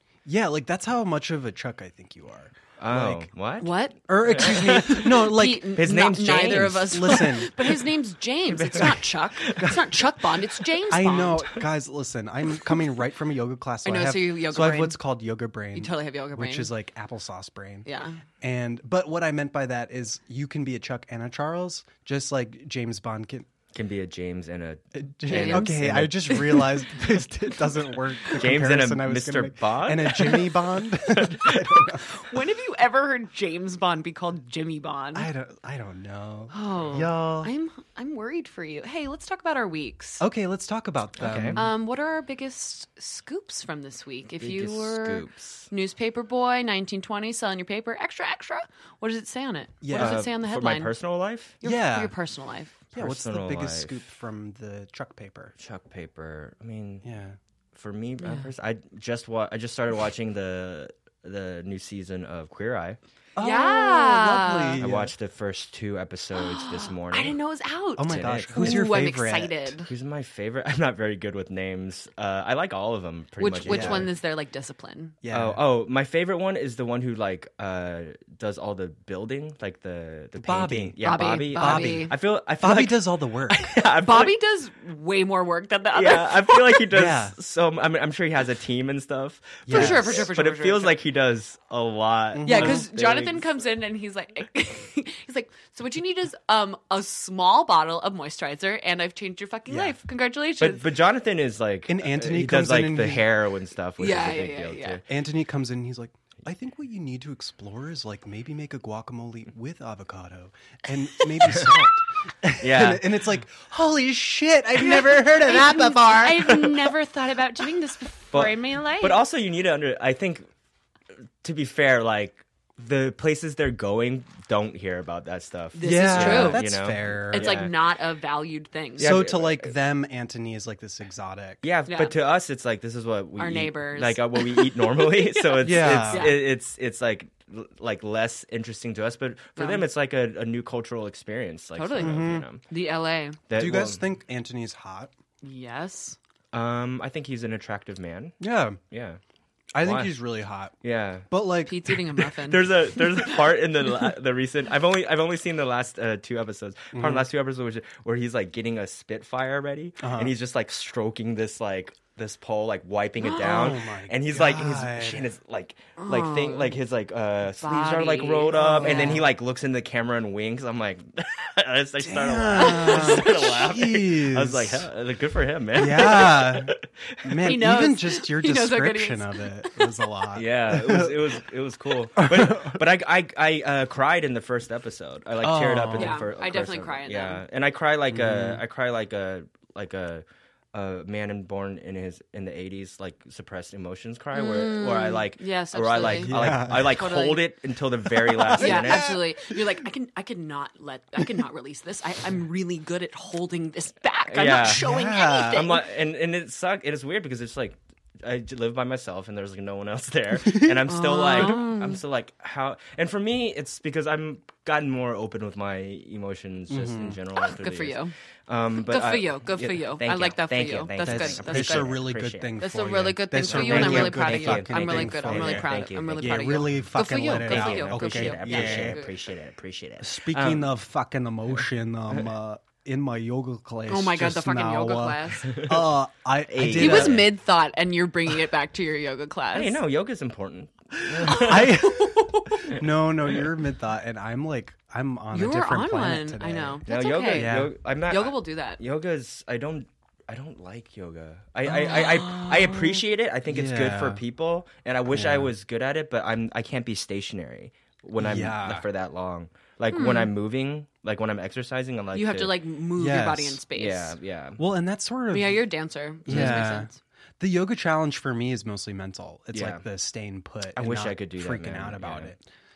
Yeah, like that's how much of a Chuck I think you are. Oh, Like- what? What? Or excuse me, no, like He- his not- name's Neither James. of us. Listen. but his name's James. It's not Chuck. It's not Chuck Bond. It's James. I Bond. know, guys. Listen, I'm coming right from a yoga class. So I I know, have, so you yoga so I have brain. what's called yoga brain. You totally have yoga brain. which is like applesauce brain. Yeah. And but what I meant by that is you can be a Chuck and a Charles, just like James Bond can. Can be a James and a James. James Okay, and I a- just realized this it doesn't work. The James and a comparison I was gonna Mr. make. Bond? and a Jimmy Bond. When have you ever heard James Bond be called Jimmy Bond? I don't. I don't know. oh, Y'all. I'm I'm worried for you. Hey, let's talk about our weeks. Okay, let's talk about them. Okay. Um, what are our biggest scoops from this week? If you Biggest were scoops. newspaper boy, 1920, selling your paper, extra, extra. What does it say on it? Yeah. What does Uh, it say on the for headline? my personal life. your, Yeah. Your personal life. Yeah, what's the personal biggest life. scoop from the Chuck paper? Chuck paper. I mean, Yeah. for me, uh, pers- I just wa- I just started watching the the new season of Queer Eye. Oh, Yeah. lovely. I watched the first two episodes this morning. I didn't know it was out. Oh my Did gosh, it? who's your Ooh, I'm favorite? excited. Who's my favorite? I'm not very good with names. Uh, I like all of them pretty Which much. which equally. one is their like discipline? Yeah. Oh, oh, my favorite one is the one who like uh does all the building, like the the Bobby. painting. Yeah, Bobby, Bobby. Bobby. I feel I feel Bobby like, does all the work. I feel Bobby does way more work than the like- other. yeah, I feel like he does Yeah. so. I mean, I'm sure he has a team and stuff. For but- sure, for sure, Mm-hmm. for But sure, it for feels sure. like he does a lot. Yeah, of because things. Jonathan comes in and he's like, he's like, so what you need is um a small bottle of moisturizer, and I've changed your fucking Yeah. life. Congratulations. But but Jonathan is like, And uh, Anthony he comes does in like and the he- heroin stuff, which Yeah, is a big yeah, deal yeah. too. Anthony comes in. He's like, I think what you need to explore is like maybe make a guacamole with avocado and maybe salt. Yeah. and, and it's like, holy shit! I've never heard of that before. I've never thought about doing this before in my life. But also, you need to under. I think, to be fair, like the places they're going don't hear about that stuff. This is true. you That's know? fair. it's Yeah. like not a valued thing. Yeah, so but- to like them, Anthony is like this exotic. Yeah, Yeah. but to us, it's like this is what we Our eat- neighbors. like uh, what we eat normally. So it's Yeah. it's, Yeah. It, it's it's like l- like less interesting to us, but for Yeah. them, it's like a, a new cultural experience. Like, Totally. sort of, you know, The LA. that Mm-hmm. Do you guys will- think Anthony's hot? Yes. Um, I think he's an attractive man. Yeah, Yeah, I think Why? he's really hot. yeah. But like, Pete's eating a muffin. There's a there's a part in the la- the recent I've only I've only seen the last uh, two episodes. Part Mm-hmm. of the last two episodes where- where he's like getting a Spitfire ready Uh-huh. and he's just like stroking this like this pole like wiping it down Oh my and he's like and God. his chin is like like thing like his like uh sleeves are like Body. rolled Oh, up and then Yeah. he like looks in the camera and winks i'm like i just- I started laughing, I Ah, started laughing. i was jeez. like "Hell, good for him man yeah, man. He knows. Even just your He knows how good he description is. of it was a lot. Yeah, it was it was it was cool. But, but I I I uh, cried in the first episode. I like teared up Oh. in Yeah, the fir- first. I definitely episode. cry in yeah, them. and I cry like a I cry like a like a. A man and born in his in the eighties, like suppressed emotions cry, where where I like, Mm. yes, or I like, absolutely. I like, Yeah. I like Totally. hold it until the very last yeah, minute. absolutely. You're like, I can, I could not let, I could not release this. I, I'm really good at holding this back. I'm Yeah. not showing Yeah. anything. I'm like, and and it sucked. It is weird because it's like I j- live by myself and there's like no one else there, and I'm still like I'm still like how. And for me, it's because I'm gotten more open with my emotions just in general. Mm-hmm. Ah, good through the for years. you. Um, but Good for I- you. Good yeah, for you. thank I like that for Thank you. thank That's you. good. I That's, That's it's appreciate a it. really Appreciate good it. thing. That's for a really you. good thing That's for a you, and I'm really good proud of you. fucking I'm really thing good. for I'm really you. proud. Thank you, I'm really thank proud Yeah, of really you. fucking you, let it good for out. you, good for okay. you. Appreciate it. Yeah. Appreciate it. Appreciate it. Appreciate it. Um, Speaking of fucking emotion, um, uh, in my yoga class. Oh my god, the just fucking now, yoga uh, class. Uh, I, I did He was a- mid thought, and you're bringing it back to your yoga class. Hey, no, yoga's important. I no, no, you're mid thought, and I'm like, I'm on you a were different on planet one. today. I know. No, That's yoga. okay. Yeah. yo- I'm not. Yoga will do that. yoga's i don't i don't like yoga i I, I, I, I appreciate it i think it's good for Yeah. people and i wish i was good at it but i'm i can't be stationary when i'm Yeah. for that long like when i'm moving like when i'm exercising i'm like You have to like move your Yes. body in space. yeah yeah Well, and that's sort of Yeah, you're a dancer. So yeah. Makes Yeah. sense. The yoga challenge for me is mostly mental. It's Yeah. like the staying put. I and wish not I could do that, Freaking man. out about Yeah. it.